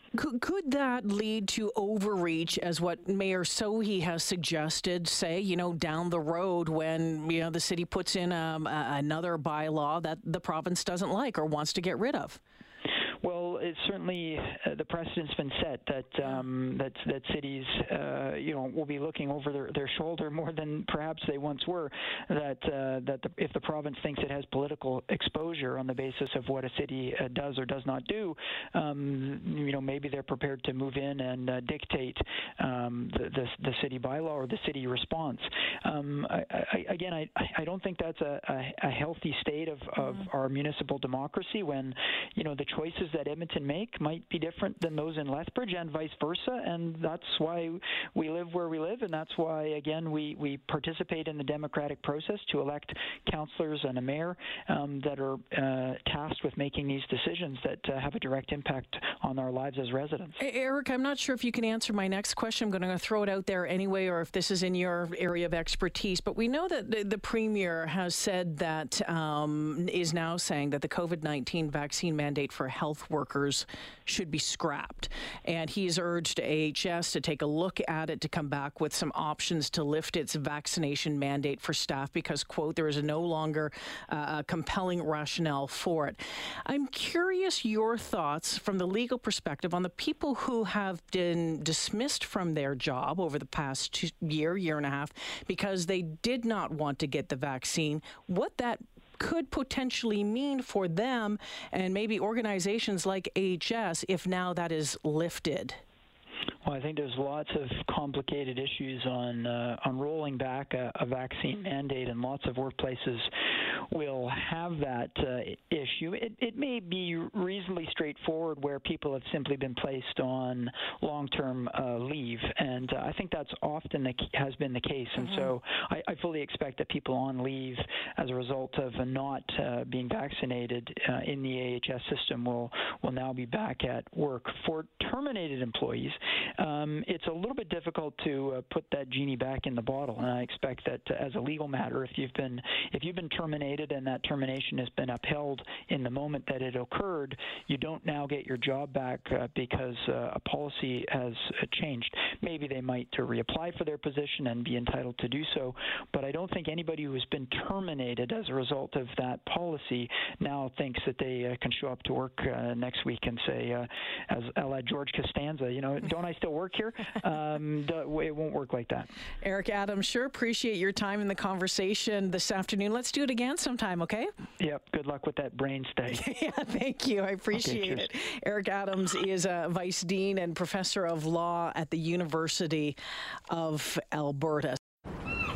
Could, could that lead to overreach, as what Mayor Sohi has suggested? Say, you know, down the road when you know the city puts in um, a, another bylaw that the province doesn't like or wants to get rid of. Well, it's certainly uh, the precedent's been set that um, that that cities, uh, you know, will be looking over their, their shoulder more than perhaps they once were. That uh, that the, if the province thinks it has political exposure on the basis of what a city uh, does or does not do, um, you know, maybe they're prepared to move in and uh, dictate um, the, the, the city bylaw or the city response. Um, I, I, again, I I don't think that's a, a, a healthy state of, of mm-hmm. our municipal democracy when you know the choices that Edmonton make might be different than those in Lethbridge and vice versa. And that's why we live where we live. And that's why, again, we, we participate in the democratic process to elect councillors and a mayor um, that are uh, tasked with making these decisions that uh, have a direct impact on our lives as residents. Eric, I'm not sure if you can answer my next question. I'm going to throw it out there anyway, or if this is in your area of expertise. But we know that the, the Premier has said that um, is now saying that the COVID 19 vaccine mandate for health health workers should be scrapped. And he's urged AHS to take a look at it to come back with some options to lift its vaccination mandate for staff because, quote, there is no longer uh, a compelling rationale for it. I'm curious your thoughts from the legal perspective on the people who have been dismissed from their job over the past year, year and a half, because they did not want to get the vaccine. What that could potentially mean for them and maybe organizations like AHS if now that is lifted? Well, I think there's lots of complicated issues on uh, on rolling back a, a, vaccine mandate, and lots of workplaces will have that uh, issue. It, it may be reasonably straightforward where people have simply been placed on long-term uh, leave, and uh, I think that's often the, has been the case. And mm-hmm. so I, I, fully expect that people on leave as a result of not uh, being vaccinated uh, in the AHS system will will now be back at work. For terminated employees, um, it's a little bit difficult to uh, put that genie back in the bottle, and I expect that as a legal matter, if you've been if you've been terminated and that termination has been upheld in the moment that it occurred, you don't now get your job back uh, because uh, a policy has uh, changed. Maybe they might to reapply for their position and be entitled to do so, but I don't think anybody who has been terminated as a result of that policy now thinks that they uh, can show up to work next week and say, as a la George Costanza, you know, don't I still work here? Um, it won't work like that. Eric Adams, sure appreciate your time in the conversation this afternoon. Let's do it again sometime, okay? Yep. Good luck with that brain study. yeah, thank you. I appreciate okay, it. Eric Adams is a vice dean and professor of law at the University of Alberta.